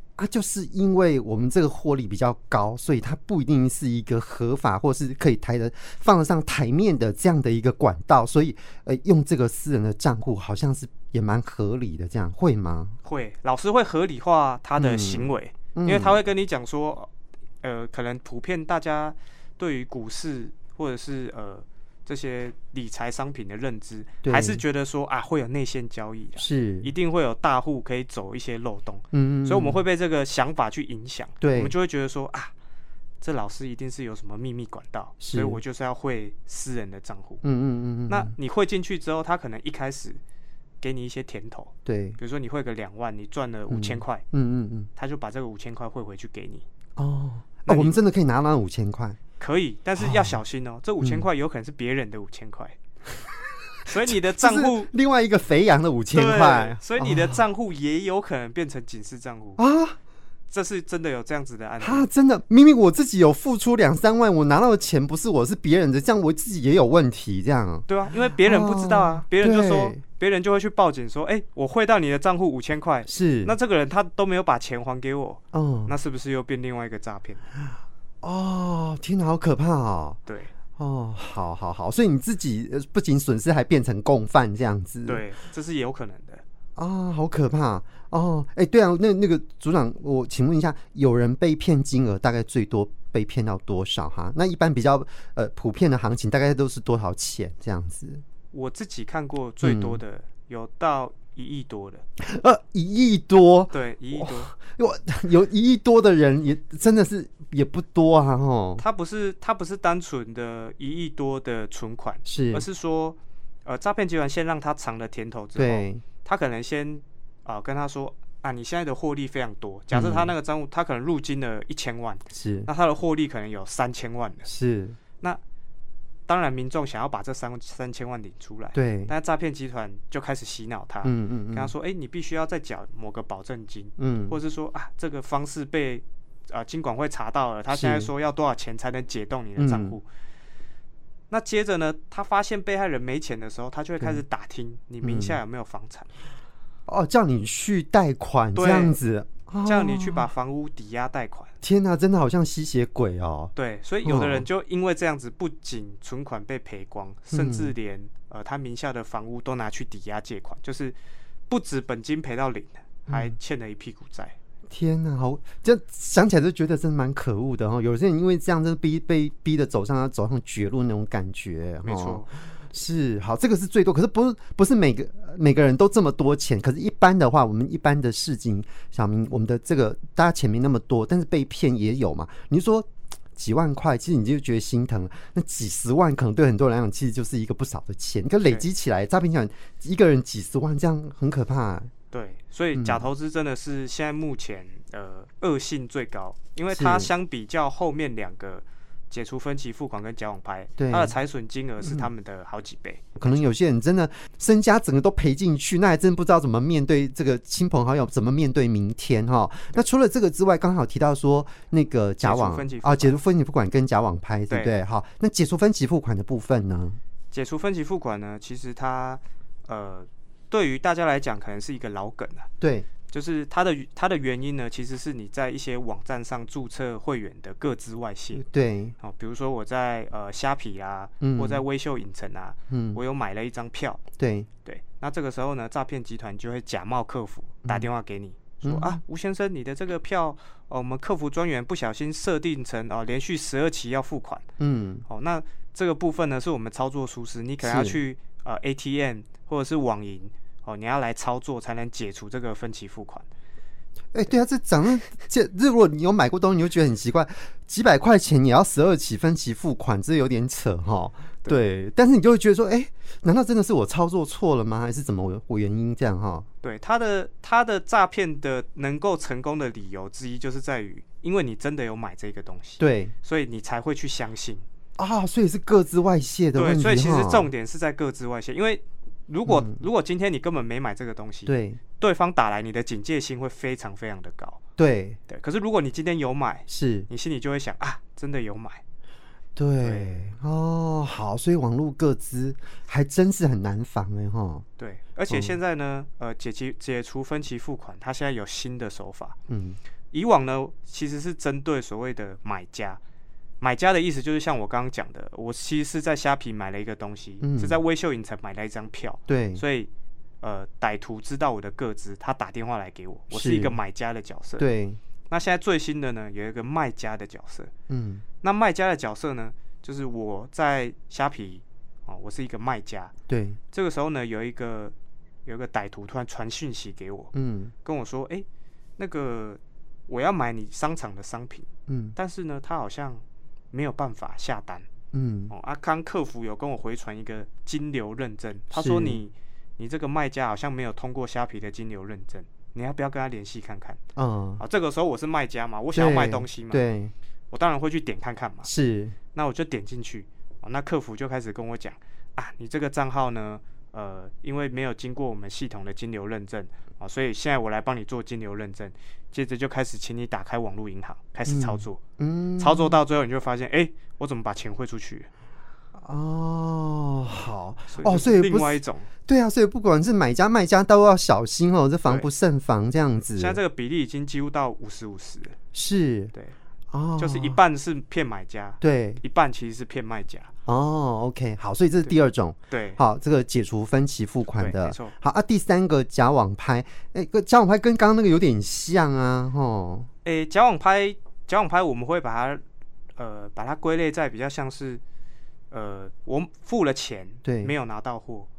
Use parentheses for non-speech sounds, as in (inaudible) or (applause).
啊，就是因为我们这个获利比较高，所以它不一定是一个合法或是可以抬得放得上台面的这样的一个管道，所以呃，用这个私人的账户好像是也蛮合理的，这样会吗？会，老师会合理化他的行为，嗯因为他会跟你讲说，呃，可能普遍大家对于股市或者是呃这些理财商品的认知，对还是觉得说啊会有内线交易啊，是，一定会有大户可以走一些漏洞，嗯所以我嗯们会被这个想法去影响，对我们就会觉得说啊。这老师一定是有什么秘密管道，是所以我就是要汇私人的账户。嗯嗯嗯嗯，那你汇进去之后，他可能一开始给你一些甜头，对，比如说你汇个两万，你赚了五千块，嗯嗯嗯，他就把这个五千块汇回去给你，哦，那、那我你们真的可以拿到五千块，可以，但啊是要小心哦，这五嗯千块有可能是别人的五 (laughs) 千块，所以你的账户就是另外一个肥羊的五千对块，所以你的账户也有可能变成警示账户，啊。这是真的有这样子的案例。啊，真的，明明我自己有付出两三万，我拿到的钱不是我是别人的，这样我自己也有问题，这样。对啊，因为别人不知道啊哦，别人就说对，别人就会去报警说，哎，我汇到你的账户五千块，是，那这个人他都没有把钱还给我，嗯，那是不是又变另外一个诈骗？哦，天哪，好可怕哦。对哦，好好好，所以你自己呃不仅损失，还变成共犯这样子。对，这是有可能的。啊，好可怕哦！哎、对啊，那那个组长，我请问一下，有人被骗金额大概最多被骗到多少哈？那一般比较呃普遍的行情大概都是多少钱这样子？我自己看过最多嗯的有到一亿多的，呃，一亿多，对，一亿多。我有一亿多的人也真的是也不多啊，吼，它不是它不是单纯的一亿多的存款，是而，是说，呃，诈骗集团先让他尝了甜头之后，对，他可能先啊、跟他说啊，你现在的获利非常嗯多。假设他那个账户，他可能入金了一千万，是那他的获利可能有三千万了。是，当然，民众想要把这三三千万领出来，对，但诈骗集团就开始洗脑他，嗯嗯跟他嗯说，哎、你必须要再缴某个保证金。嗯，或是说啊，这个方式被啊金管会查到了，他现在是嗯说要多少钱才能解冻你的账户？那接着呢，他发现被害人没钱的时候，他就会开始打听你名嗯下有没有房产，哦，叫你去贷款这对样子， (laughs) 叫你去哦把房屋抵押贷款。天哪、真的好像吸血鬼哦，对，所以有的哦人就因为这样子，不仅存款被赔光，甚嗯至连呃他名下的房屋都拿去抵押借款，就是不止本金赔到零，嗯还欠了一屁股债。天哪、好，这想起来就觉得真蛮可恶的哦。有些人因为这样，真的逼被逼的走上要走上绝路那种感觉，没哦错，是好，这个是最多，可是不是不是每个每个人都这么多钱，可是一般的话，我们一般的市井小民，我们的这个大家钱没那么多，但是被骗也有嘛。你说几万块，其实你就觉得心疼，那几十万可能对很多人来讲，其实就是一个不少的钱，可累积起来，诈骗讲一个人几十万，这样很可怕、啊对，所嗯以假投资真的是现在目前、呃恶性最高，因为是它相比较后面两个解除分期付款跟假网拍，对嗯它的财损金额是他们的好几倍。可能有些人真的身家整个都赔进去，那还真不知道怎么面对这个亲朋好友，怎么面对明天哈。那除了这个之外，刚好提到说那个假网解除分期付啊，款解除分期付款跟假网拍，对不对对？好，那解除分期付款的部分呢？解除分期付款呢，其实它呃对于大家来讲可能是一个老梗啊，对，就是它的它的原因呢，其实是你在一些网站上注册会员的各自外泄。对，哦，比如说我在呃虾皮啊，嗯或在微秀影城啊，嗯，我有买了一张票，对，对，那这个时候呢，诈骗集团就会假冒客服嗯打电话给你，说啊，吴先生，你的这个票，哦，我们客服专员不小心设定成哦，连续十二期要付款，嗯，哦，那这个部分呢是我们操作疏失，你可能要是去呃 ATM 或者是网银，哦，你要来操作才能解除这个分期付款。哎、对啊，这涨了，这这如果你有买过东西，你就觉得很奇怪，几百块钱也要十二期分期付款，这有点扯哈。对，但是你就会觉得说，哎、难道真的是我操作错了吗？还是怎么我我原因这样哈？对，它的它的诈骗的能够成功的理由之一，就是在于因为你真的有买这个东西，对所以你才会去相信。啊，所以是各自外泄的问题哈。嗯对，所以其实重点是在各自外泄，因为如果、如果今天你根本没买这个东西，对对方打来，你的警戒心会非常非常的高。对对，可是如果你今天有买，是，你心里就会想啊，真的有买。对哦，好，所以网络各自还真是很难防哎哈。对，而且现在呢，呃，解决解除分期付款，它现在有新的手法。嗯，以往呢，其实是针对所谓的买家。买家的意思就是像我刚刚讲的，我其实是在虾皮买了一个东西，嗯是在微秀影城买了一张票，对所以呃，歹徒知道我的个资，他打电话来给我，我是是一个买家的角色。对，那现在最新的呢，有一个卖家的角色。嗯那卖家的角色呢，就是我在虾皮哦，我是一个卖家。对，这个时候呢，有一个有一个歹徒突然传讯息给我，嗯跟我说：“哎、那个我要买你商场的商品，嗯但是呢，他好像没有办法下单嗯哦。”阿康客服有跟我回传一个金流认证，他说是你你这个卖家好像没有通过虾皮的金流认证，你要不要跟他联系看看？啊，啊，这个时候我是卖家嘛，我想要卖对东西嘛，对我当然会去点看看嘛。是，那我就点进去，哦，那客服就开始跟我讲啊，你这个账号呢，呃，因为没有经过我们系统的金流认证啊、哦，所以现在我来帮你做金流认证。接着就开始请你打开网络银行开始操作，嗯操作到最后你就发现，哎、我怎么把钱汇出去？哦好所哦，就所是以另不外是一种，对啊，所以不管是买家卖家都要小心哦，这防对不胜防这样子现。在这个比例已经几乎到五十五十，是对，哦，就是一半是骗买家，对一半其实是骗卖家，哦，OK 好，所以这是第二种。对，好，这个解除分期付款对的没错。好啊，第三个假网拍，哎、个假网拍跟刚刚那个有点像啊，吼，诶、假网拍，假网拍我们会把它呃把它归类在比较像是呃我付了钱，对没有拿到货，